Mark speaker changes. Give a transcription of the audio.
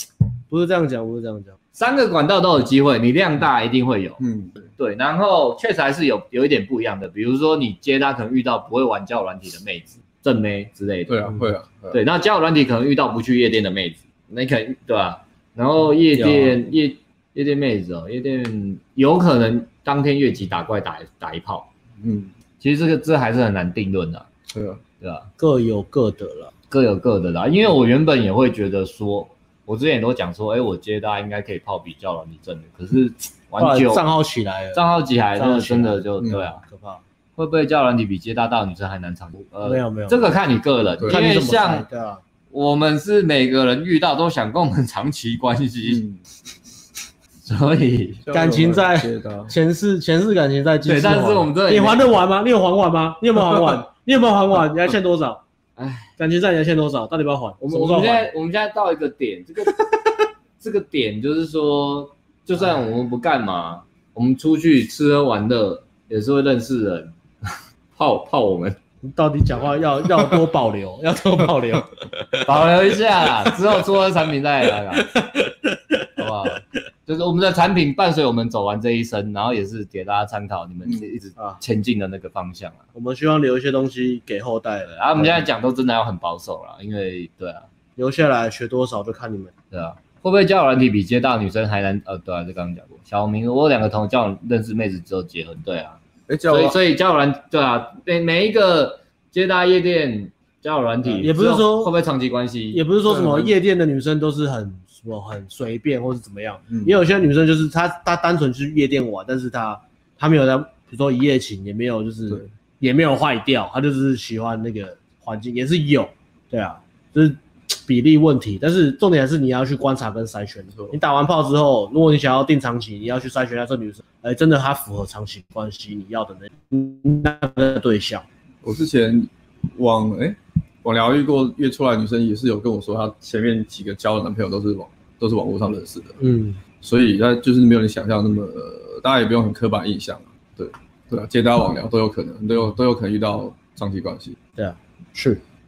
Speaker 1: 不是这样讲，不是这样讲。
Speaker 2: 三个管道都有机会，你量大一定会有。
Speaker 3: 嗯，对
Speaker 2: 对，然后确实还是有有一点不一样的，比如说你接单可能遇到不会玩交友软体的妹子、正妹之类的，
Speaker 3: 对啊，会啊，会啊
Speaker 2: 对，那交友软体可能遇到不去夜店的妹子，那可能对吧、然后夜
Speaker 1: 嗯啊
Speaker 2: 店、夜夜店妹子哦，夜店有可能当天越级打怪打打一炮，
Speaker 3: 嗯，
Speaker 2: 其实这个这还是很难定论的、
Speaker 3: 对啊，
Speaker 2: 对吧、
Speaker 1: 各有各的了。
Speaker 2: 各有各的啦，因为我原本也会觉得说，我之前也都讲说，哎，我接单应该可以泡比交友软体正的，可是
Speaker 1: 后
Speaker 2: 玩
Speaker 1: 来
Speaker 2: 久
Speaker 1: 账号起来了，
Speaker 2: 账号几还真
Speaker 1: 账
Speaker 2: 的
Speaker 1: 号起来
Speaker 2: 真的就
Speaker 3: 嗯
Speaker 2: 对啊。
Speaker 1: 可怕。
Speaker 2: 会不会叫软体比接大到女生还难长？呃
Speaker 1: 没有没有
Speaker 2: 这个看你个人，
Speaker 3: 对
Speaker 2: 因
Speaker 1: 看你
Speaker 2: 为
Speaker 1: 怎么看
Speaker 2: 像
Speaker 1: 对啊，
Speaker 2: 我们是每个人遇到都想跟我们长期关系，
Speaker 3: 嗯
Speaker 2: 所以
Speaker 1: 感情在
Speaker 3: 接搭
Speaker 1: 前世前世感情在今世
Speaker 2: 对但是
Speaker 1: 还
Speaker 2: 我们真的也
Speaker 1: 你
Speaker 2: 没
Speaker 1: 还得完吗？你有还完吗？你有没有还 完？你有没有还完？你还欠多少？
Speaker 2: 唉，
Speaker 1: 感情债你还欠多少？到底要不要还？
Speaker 2: 我
Speaker 1: 什么
Speaker 2: 们我
Speaker 1: 时候
Speaker 2: 们现
Speaker 1: 还？
Speaker 2: 在我们现在到一个 点，这个这个点就是说，就算我们不干
Speaker 1: 哎
Speaker 2: 嘛， 我们出去吃喝玩乐也是会认识人，泡泡我们，
Speaker 1: 你到底讲话要 要多保留，要多保留。
Speaker 2: 保留一下啦，之后出了产品再来啦， 好不好？就是我们的产品伴随我们走完这一生，然后也是给大家参考你们一直
Speaker 1: 啊
Speaker 2: 前进的那个方向啊。
Speaker 1: 我们希望留一些东西给后代
Speaker 2: 对
Speaker 1: 了，
Speaker 2: 啊，我们现在讲都真的要很保守啦，因为对啊，
Speaker 1: 留下来学多少就看你们。
Speaker 2: 对啊，会不会交友软体比接大女生还难？呃，对啊，这刚刚讲过。小明，我有两个同学交友认识妹子之后结婚，对啊，
Speaker 3: 哎，叫
Speaker 2: 所以
Speaker 3: 我
Speaker 2: 所以交友软对啊，每每一个接大夜店交友软体，
Speaker 1: 也不是说
Speaker 2: 之后会不会长期关系？
Speaker 1: 也不是说什么
Speaker 3: 对
Speaker 1: 夜店的女生都是很什么很随便或是怎么样，
Speaker 3: 嗯
Speaker 1: 也有些女生就是她她单纯去夜店玩，但是她她没有在比如说一夜情，也没有就
Speaker 3: 对
Speaker 1: 是也没有坏掉，她就是喜欢那个环境也是有，对啊，就是比例问题，但是重点还是你要去观察跟筛选
Speaker 3: 没错。
Speaker 1: 你打完炮之后，如果你想要定长期，你要去筛选一下这女生，哎、真的她符合长期关系你要的那那个对象。
Speaker 3: 我之前网哎网聊遇过约出来的女生也是有跟我说，她前面几个交的男朋友都是网都是网络上认识的，
Speaker 1: 嗯，
Speaker 3: 所以她就是没有你想象那么，呃大家也不用很刻板印象啊对对啊，接搭网聊都有可能，都有都有可能遇到长期关系。
Speaker 1: 对啊，是。